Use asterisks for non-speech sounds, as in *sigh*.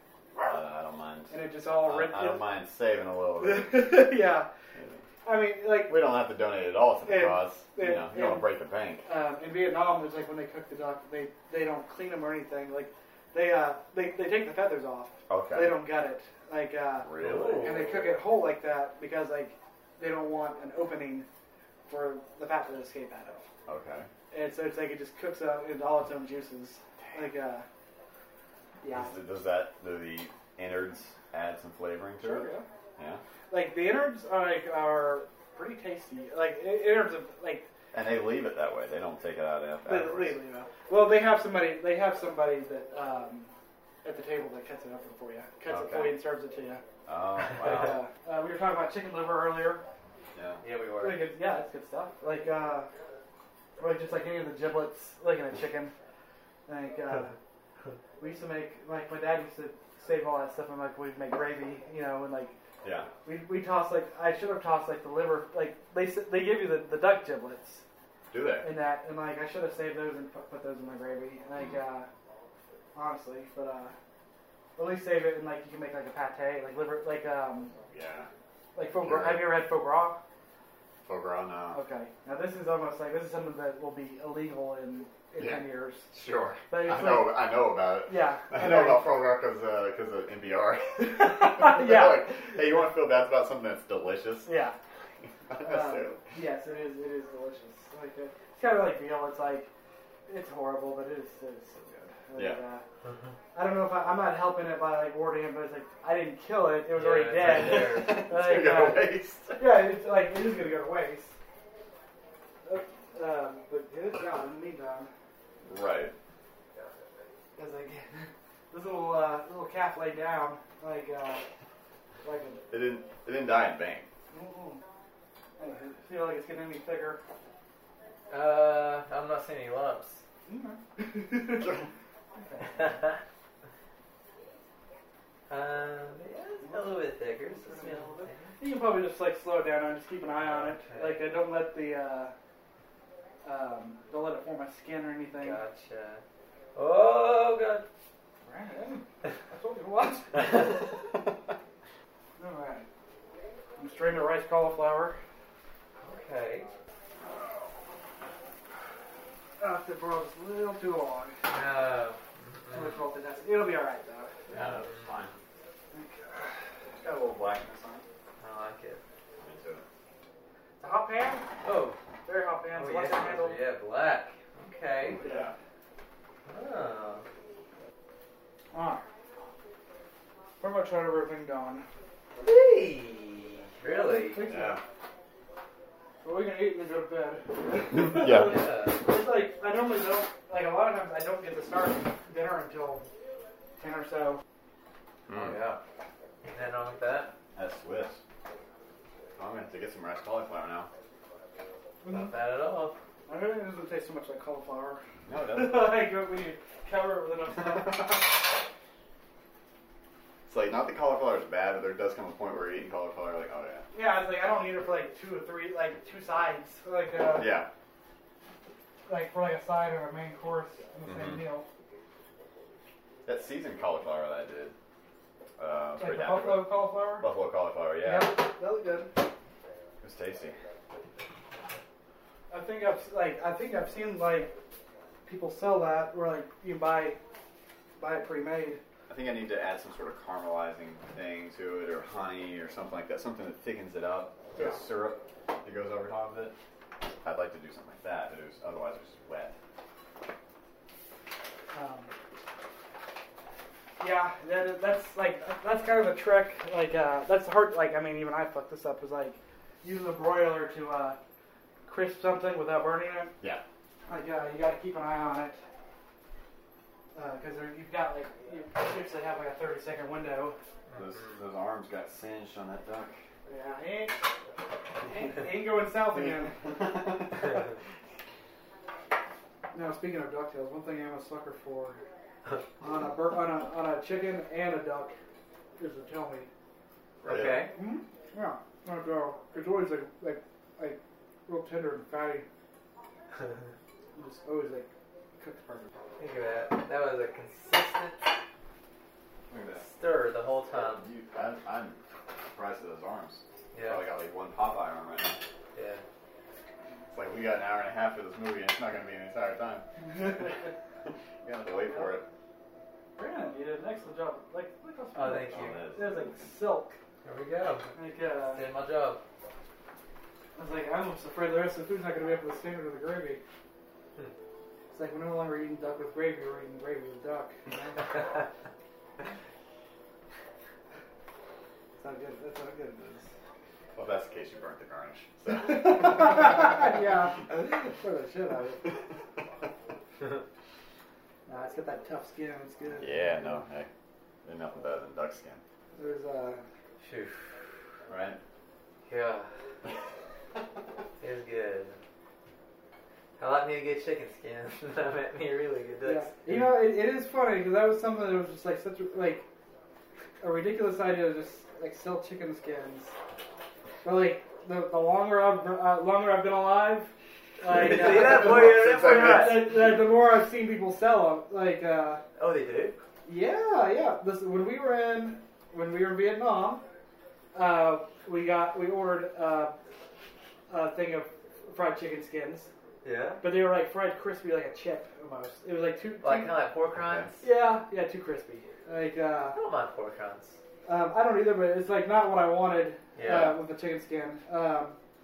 Uh, I don't mind. and it just all I, ripped. Oh, I don't mind saving a little *laughs* bit. yeah, I mean, like We don't have to donate it all to the And- cause. You know, and- you don't and- break the bank. um, in Vietnam, there's like when they cook the duck, they they don't clean them or anything. Like, they uh they they take the feathers off. Okay. They don't gut it. Like, uh, Really? and they cook it whole like that because like they don't want an opening for the fat to escape out of. Okay. And so it's like it just cooks up into all its own juices. Like uh, yeah, Does, does that do the innards add some flavoring to sure, it? yeah. Yeah. Like the innards are like are pretty tasty. Like i- innards of like And they leave it that way. They don't take it out af- the, afterwards. you know. Well, they have somebody. They have somebody that um, at the table that cuts it up for you, cuts it for Okay. you, and serves it to you. Oh *laughs* wow. Uh, uh, we were talking about chicken liver earlier. yeah. Yeah, we Really were. good, yeah, it's good stuff. Like, uh, like just like any of the giblets, like in a chicken. Like, uh, we used to make, like, my dad used to save all that stuff and, like, we'd make gravy, you know, and, like, Yeah. we we toss, like, I should have tossed, like, the liver, like, they s- they give you the, the duck giblets Do they? in that, and, like, I should have saved those and put, put those in my gravy. Like, uh, honestly, but, uh, at least save it and, like, you can make, like, a pate, like, liver, like, um, Yeah. like, foie gras. Have you ever had foie gras? Foie gras, no. Okay. Now this is almost like this is something that will be illegal in, in Yeah. ten years. Sure. But I it's know. I know about it. *laughs* Yeah. I know about foie gras because of *laughs* NBR. *laughs* Yeah. *laughs* Like, hey, you want to feel bad about something that's delicious? *laughs* Yeah. Not Um, necessarily. yes, it is. It is delicious. Like uh, it's kind of like veal. It's like it's horrible, but it is, it is so good. Like, Yeah. Uh, Mm-hmm. I don't know if I, I'm not helping it by like warding it, but it's like I didn't kill it. It was Yeah, already it's dead. *laughs* right there. it's gonna go to waste. uh, *laughs* Yeah, it's like it is gonna go to waste. Uh, Um, but it is gone in the meantime. Right. Cause like *laughs* this little uh, little calf laid down like uh, like a It didn't. It didn't die in vain. Mm-mm. I feel like it's getting any thicker. Uh, I'm not seeing any lumps. *laughs* Mm-hmm. um, Um, yeah, it's got a little bit thicker. so it's been a little bit- *laughs* You can probably just like slow it down and just keep an eye on it. Okay. Like uh, don't let the uh, um, don't let it form a skin or anything. Gotcha. Oh god. *laughs* Right. *laughs* I told you what. All right. I'm straining the rice cauliflower. okay. Uh, if it broiled just a little too long. Uh, um, Too much multitasking. It'll be all right though. no, fine. Got a little blackness on it. I like it. Me too. It's a hot pan. Oh, Very hot pan. oh so yeah, watch that handle. yeah, black. Okay. Yeah. Oh. All right. Pretty much had everything done. Hey, really? Yeah. Well, we can eat and go to *laughs* bed. Yeah. Yeah. It's like I normally don't like a lot of times I don't get to start dinner until ten or so. Oh Mm. yeah. Ain't Mm. that wrong with that? That's Swiss. I'm gonna have to get some rice cauliflower now. Mm-hmm. Not bad at all. I really it doesn't taste so much like cauliflower. *laughs* No, it doesn't. *laughs* like when you cover it with enough stuff. It's like not that cauliflower is bad, but there does come a point where you're eating cauliflower, like, oh yeah, Yeah, it's like I don't need it for like two or three, like two sides, like uh, yeah. like for like a side or a main course in the same Mhm. meal. That seasoned cauliflower that I did, uh, I was Like pretty the happy buffalo with. cauliflower. Buffalo cauliflower, yeah, that looked good. it was tasty. I think I've like I think I've seen like people sell that where like you buy buy it pre-made. I think I need to add some sort of caramelizing thing to it, or honey, or something like that. Something that thickens it up. Yeah. The syrup that goes over top of it. I'd like to do something like that, but it was, otherwise it's just wet. Um, yeah, that is, that's like that's kind of a trick. Like uh, that's hard. Like I mean, even I fucked this up. Is like using a broiler to uh, crisp something without burning it. Yeah. Like uh, you got to keep an eye on it because there you've got like you seriously have like a thirty second window. Those, those arms got singed on that duck. Yeah, it ain't, ain't, it ain't going south again. *laughs* *laughs* Now, speaking of ducktails, one thing I'm a sucker for on a, bur- on a on a chicken and a duck is a tell me. Okay. *laughs* Mm-hmm. Yeah, like uh, it's always like like like real tender and fatty. It's always like cooked perfect. Think of that. That was a consistent Look at stir the whole that. time. You, I, I'm surprised at those arms. Oh, Yeah. Probably got like one Popeye arm right now. Yeah. It's like we got an hour and a half for this movie, and it's not going to be an entire time. you got to wait for it. *laughs* Brandon, you did an excellent job. Like, look how Oh, thank you. Oh, It was like silk. There we go. Like, uh, Did my job. *laughs* I was like, I'm almost afraid the rest of the food's not going to be up to the standard of the gravy. Hmm. It's like we're no longer eating duck with gravy, we're eating gravy with duck. *laughs* That's how good, that's how good it is. Well, if that's the case, you burnt the garnish. So. *laughs* *laughs* yeah, for the shit out of it. Nah, it's got that tough skin, it's good. yeah, no, hey. There's nothing better than duck skin, There's, uh, Phew. right? *laughs* Yeah. It was good. I like me to get chicken skins. *laughs* that made me really good. That's yeah. You know, it, it is funny because that was something that was just like such a, like a ridiculous idea to just like sell chicken skins. But like the, the longer I've uh, longer I've been alive, like *laughs* See uh, that the, boy? That boy the- right. the- the more I've seen people sell them, like uh, Oh, they do. yeah, yeah. Listen, when we were in when we were in Vietnam, uh, we got we ordered uh, a thing of fried chicken skins, Yeah. but they were like fried crispy, like a chip almost. It was like two, Like kind of like pork rinds. Mm. yeah, yeah, too crispy. Like, uh, I don't mind pork rinds. um, I don't either, but it's like not what I wanted Yeah. uh, with the chicken skin. Um,